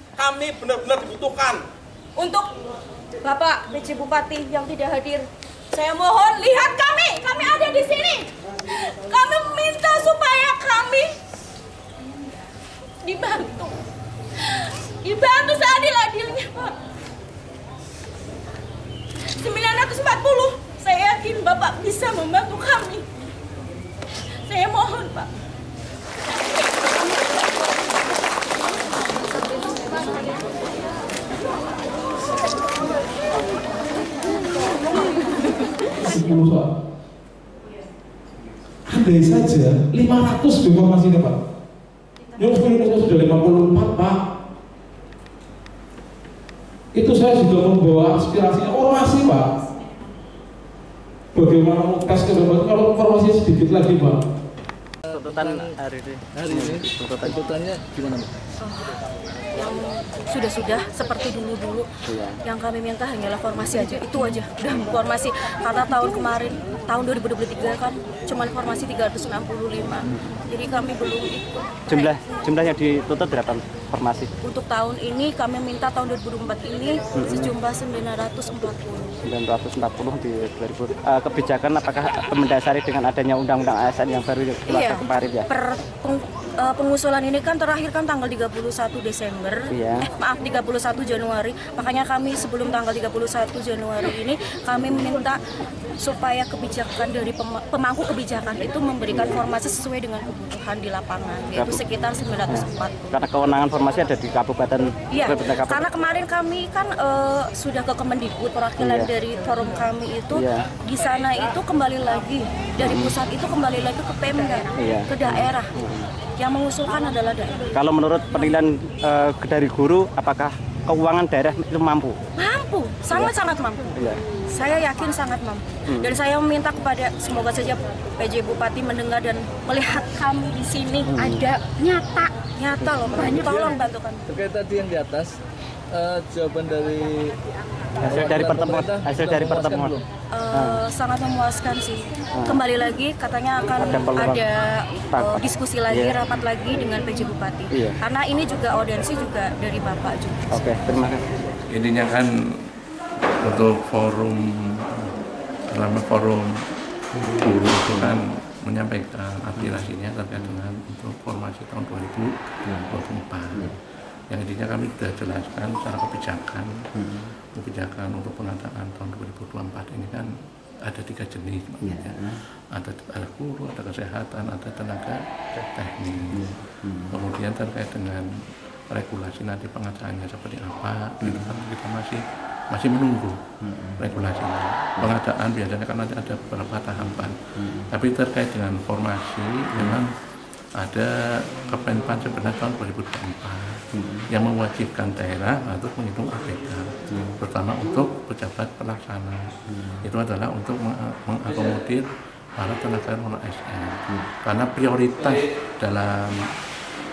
Kami benar-benar dibutuhkan. Untuk Bapak PJ Bupati yang tidak hadir, saya mohon lihat kami, kami ada di sini. Kami minta supaya kami dibantu. Dibantu seadil-adilnya, Pak. 940, saya yakin Bapak bisa membantu kami. Saya mohon, Pak. sepuluh. Andai saja 500 informasinya Pak. Yang Indonesia sudah 54 Pak. Itu saya juga membawa aspirasinya orasi Pak. Bagaimana mau tes ke kalau informasi sedikit lagi Pak. tuntutan hari ini. Hari ini? Tuntutan. Tuntutannya gimana yang sudah-sudah seperti dulu-dulu. Iya. yang kami minta hanyalah formasi aja. Itu aja. Udah formasi. Karena tahun kemarin tahun 2023 kan cuma formasi 365 jadi kami belum itu jumlah jumlahnya dituntut berapa formasi? Untuk tahun ini kami minta tahun 2024 ini sejumlah 940 940 di 2000 Eh, kebijakan apakah mendasari dengan adanya undang-undang ASN yang baru keluar Iya, kemarin ya per peng- eh, pengusulan ini kan terakhir kan tanggal 31 Desember. Iya. Eh, maaf 31 Januari. Makanya kami sebelum tanggal 31 Januari ini kami minta supaya kebijakan dari pema- pemangku kebijakan itu memberikan formasi sesuai dengan kebutuhan di lapangan yaitu sekitar 904. karena kewenangan formasi ada di kabupaten Iya, kabupaten karena kemarin kami kan eh, sudah ke Kemendikbud perwakilan Iya. Dari forum kami itu Iya. di sana itu kembali lagi dari pusat itu kembali lagi ke Pemda, Iya. ke daerah. Yang mengusulkan adalah daerah. kalau menurut penilaian eh, dari guru apakah keuangan daerah itu mampu Mampu, sangat-sangat mampu. Iya. Saya yakin sangat mampu. Dan saya meminta kepada semoga saja PJ Bupati mendengar dan melihat kami di sini ada nyata, nyata loh. Tolong bantu kami. terkait tadi yang di atas eh, jawaban dari hasil dari pertemuan hasil dari pertemuan? Eh, sangat memuaskan sih. Kembali lagi katanya akan Ada ada eh, diskusi lagi, Iya. rapat lagi dengan PJ Bupati. Iya. Karena ini juga audiensi juga dari Bapak juga. oke terima kasih intinya kan untuk forum dalam forum guru itu kan menyampaikan aspirasinya terkait dengan untuk formasi tahun 2024 yang intinya kami sudah jelaskan secara kebijakan. Kebijakan untuk pengadaan tahun 2024 ini kan ada tiga jenis maksudnya ada ada guru ada kesehatan ada tenaga teknis. Kemudian terkait dengan regulasi nanti pengadaannya seperti apa itu kan kita masih masih menunggu regulasinya. Pengadaan biasanya kan nanti ada beberapa tahapan. Tapi terkait dengan formasi memang ada Kemenpan sebenarnya tahun 2024 yang mewajibkan daerah untuk menghitung APK terutama untuk pejabat pelaksana. Itu adalah untuk meng- mengakomodir para tenaga non ASN karena prioritas dalam